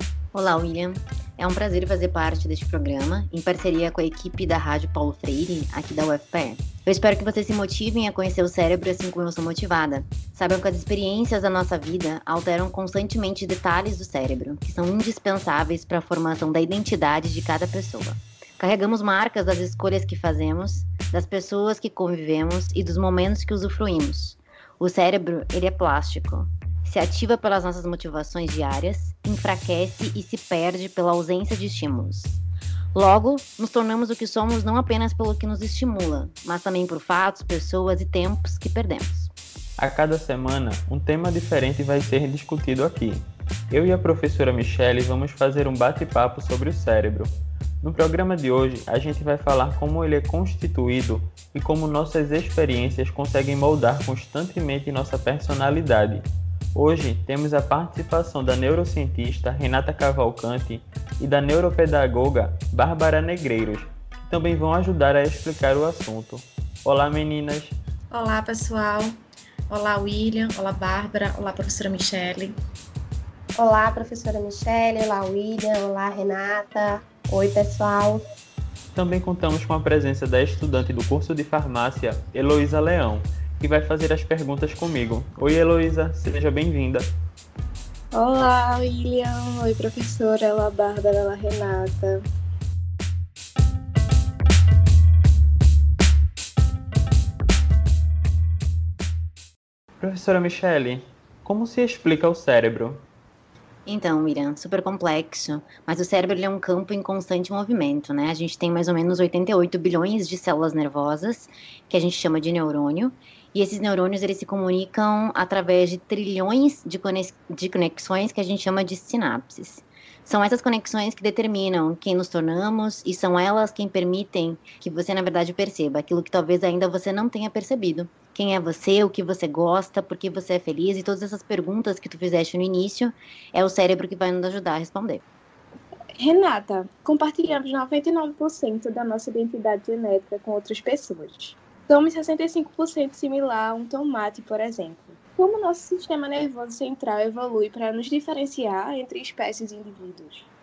Olá, William. É um prazer fazer parte deste programa, em parceria com a equipe da Rádio Paulo Freire, aqui da UFPE. Eu espero que vocês se motivem a conhecer o cérebro assim como eu sou motivada. Saibam que as experiências da nossa vida alteram constantemente detalhes do cérebro, que são indispensáveis para a formação da identidade de cada pessoa. Carregamos marcas das escolhas que fazemos, das pessoas que convivemos e dos momentos que usufruímos. O cérebro, ele é plástico se ativa pelas nossas motivações diárias, enfraquece e se perde pela ausência de estímulos. Logo, nos tornamos o que somos não apenas pelo que nos estimula, mas também por fatos, pessoas e tempos que perdemos. A cada semana, um tema diferente vai ser discutido aqui. Eu e a professora Michele vamos fazer um bate-papo sobre o cérebro. No programa de hoje, a gente vai falar como ele é constituído e como nossas experiências conseguem moldar constantemente nossa personalidade Hoje temos a participação da neurocientista Renata Cavalcante e da neuropedagoga Bárbara Negreiros, que também vão ajudar a explicar o assunto. Olá, meninas! Olá, pessoal! Olá, William! Olá, Bárbara! Olá, professora Michele! Olá, professora Michele! Olá, William! Olá, Renata! Oi, pessoal! Também contamos com a presença da estudante do curso de farmácia, Heloísa Leão, que vai fazer as perguntas comigo. Oi, Heloísa, seja bem-vinda. Olá, William. Oi, professora. Olá, Bárbara. Olá, Renata. Professora Michele, como se explica o cérebro? Então, William, super complexo, mas o cérebro é um campo em constante movimento, né? A gente tem mais ou menos 88 bilhões de células nervosas, que a gente chama de neurônio, e esses neurônios eles se comunicam através de trilhões de, de conexões que a gente chama de sinapses. São essas conexões que determinam quem nos tornamos e são elas quem permitem que você, na verdade, perceba aquilo que talvez ainda você não tenha percebido. Quem é você, o que você gosta, por que você é feliz e todas essas perguntas que tu fizeste no início, é o cérebro que vai nos ajudar a responder. Renata, compartilhamos 99% da nossa identidade genética com outras pessoas. Somos 65% similar a um tomate, por exemplo. Como nosso sistema nervoso central evolui para nos diferenciar entre espécies e indivíduos?